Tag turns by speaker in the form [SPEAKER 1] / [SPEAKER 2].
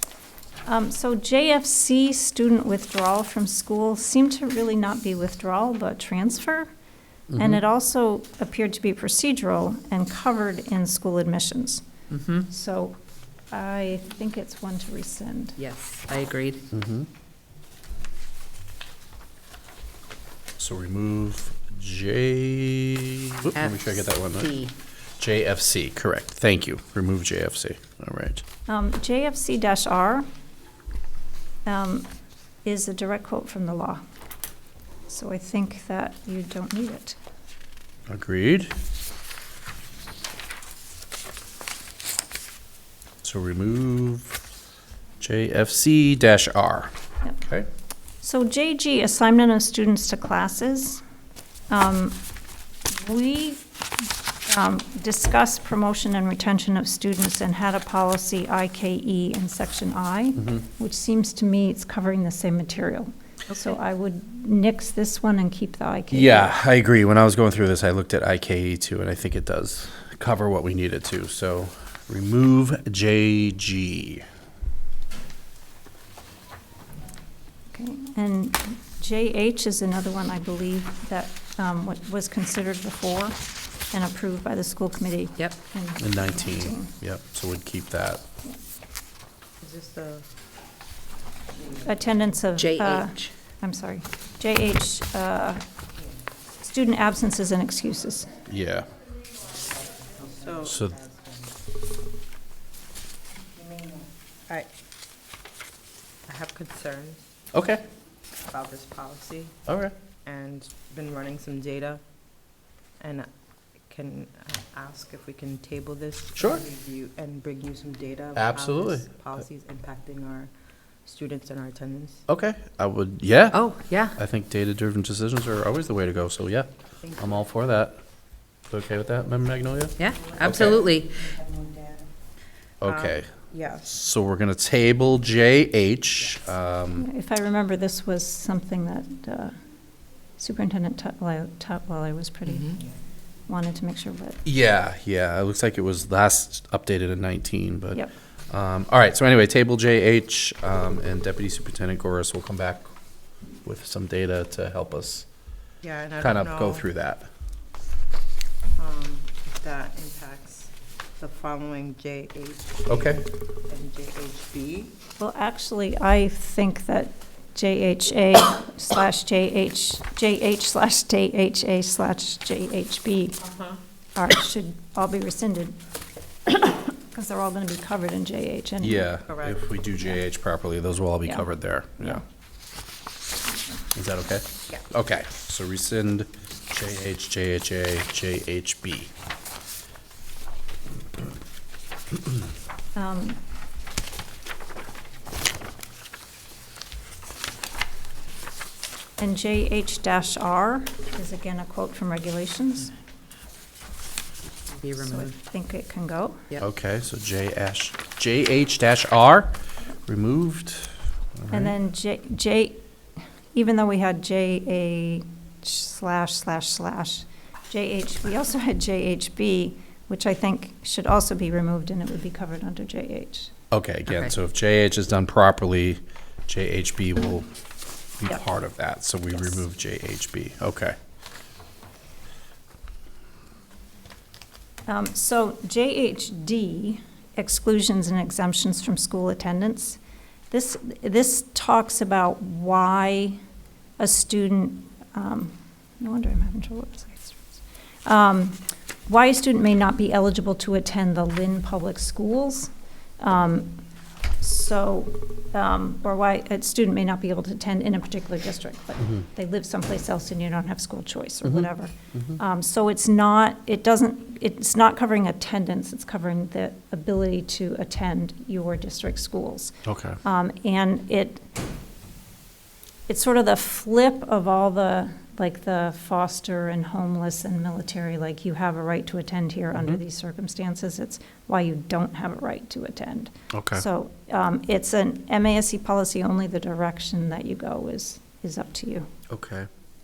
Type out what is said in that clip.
[SPEAKER 1] Um, So JFC, student withdrawal from school, seemed to really not be withdrawal, but transfer. And it also appeared to be procedural and covered in school admissions. So I think it's one to rescind.
[SPEAKER 2] Yes, I agreed.
[SPEAKER 3] So remove J. Oop, Let me try to get that one. right.
[SPEAKER 2] FC.
[SPEAKER 3] JFC, correct. Thank you. Remove JFC. All right.
[SPEAKER 1] Um, JFC-R um, is a direct quote from the law. So I think that you don't need it.
[SPEAKER 3] Agreed. So remove JFC dash R.
[SPEAKER 1] Yep.
[SPEAKER 3] Okay.
[SPEAKER 1] So JG, assignment of students to classes. Um, We um, discussed promotion and retention of students and had a policy IKE in section I, which seems to me it's covering the same material. So I would nix this one and keep the E. IKE.
[SPEAKER 3] Yeah, I agree. When I was going through this, I looked at IKE too, and I think it does cover what we need it to. So remove JG.
[SPEAKER 1] Okay. And JH is another one, I believe, that um, wa- was considered before and approved by the school committee.
[SPEAKER 2] Yep.
[SPEAKER 1] in
[SPEAKER 3] And 19, yep, so we'd keep that.
[SPEAKER 1] Attendance of. uh,
[SPEAKER 2] JH.
[SPEAKER 1] I'm sorry, JH, uh, student absences and excuses.
[SPEAKER 3] Yeah. So,
[SPEAKER 4] I, I have concerns
[SPEAKER 3] okay,
[SPEAKER 4] about this policy
[SPEAKER 3] all right.
[SPEAKER 4] and been running some data. And can I ask if we can table this? and
[SPEAKER 3] Sure.
[SPEAKER 4] review- And bring you some data? of
[SPEAKER 3] Absolutely.
[SPEAKER 4] How this policy is impacting our students and our attendance.
[SPEAKER 3] Okay, I would, yeah.
[SPEAKER 2] Oh, yeah.
[SPEAKER 3] I think data-driven decisions are always the way to go, so yeah, I'm all for that. Okay with that, Member Magnolia?
[SPEAKER 2] Yeah, absolutely.
[SPEAKER 3] Okay,
[SPEAKER 4] Yes.
[SPEAKER 3] so we're gonna table JH. Um,
[SPEAKER 1] If I remember, this was something that uh, Superintendent Tutwiler Tutwiler was pretty, wanted to make sure, but,
[SPEAKER 3] Yeah, yeah, it looks like it was last updated in 19, but.
[SPEAKER 1] yep.
[SPEAKER 3] Um, all right, so anyway, table JH, um, and Deputy Superintendent Goris will come back with some data to help us
[SPEAKER 4] Yeah, and I
[SPEAKER 3] kind
[SPEAKER 4] don't
[SPEAKER 3] of go
[SPEAKER 4] know,
[SPEAKER 3] through that.
[SPEAKER 4] um, if that impacts the following JH
[SPEAKER 3] Okay,
[SPEAKER 4] and JHB.
[SPEAKER 1] Well, actually, I think that JHA slash JH, JH slash JHA slash JHB are, should all be rescinded, because they're all going to be covered in JH anyway.
[SPEAKER 3] yeah,
[SPEAKER 4] Correct.
[SPEAKER 3] if we do JH properly, those will all be
[SPEAKER 1] Yeah.
[SPEAKER 3] covered there, yeah. Is that okay?
[SPEAKER 4] Yeah.
[SPEAKER 3] Okay, so rescind JH, JHA, JHB.
[SPEAKER 1] Um, And JH-R is again a quote from regulations,
[SPEAKER 2] Be
[SPEAKER 1] so I
[SPEAKER 2] removed.
[SPEAKER 1] think it can go.
[SPEAKER 2] Yep.
[SPEAKER 3] Okay, so JH, JH dash R, removed.
[SPEAKER 1] And then J, J, even though we had JA slash slash slash, JH, we also had JHB, which I think should also be removed and it would be covered under JH.
[SPEAKER 3] Okay, again,
[SPEAKER 2] Okay.
[SPEAKER 3] so if JH is done properly, JHB will be
[SPEAKER 1] Yep.
[SPEAKER 3] part of that, so we remove JHB, okay.
[SPEAKER 1] Um, So JHD, exclusions and exemptions from school attendance. This, this talks about why a student, um, no wonder I'm having trouble with this. Um, Why a student may not be eligible to attend the Lynn Public Schools. Um, So, um, or why a student may not be able to attend in a particular district, but they live someplace else and you don't have school choice or whatever. Um, So it's not, it doesn't, it's not covering attendance, it's covering the ability to attend your district schools.
[SPEAKER 3] Okay.
[SPEAKER 1] Um, And it, it's sort of the flip of all the, like the foster and homeless and military, like you have a right to attend here under these circumstances. It's why you don't have a right to attend.
[SPEAKER 3] Okay.
[SPEAKER 1] So um, it's an MASC policy, only the direction that you go is, is up to you.
[SPEAKER 3] Okay.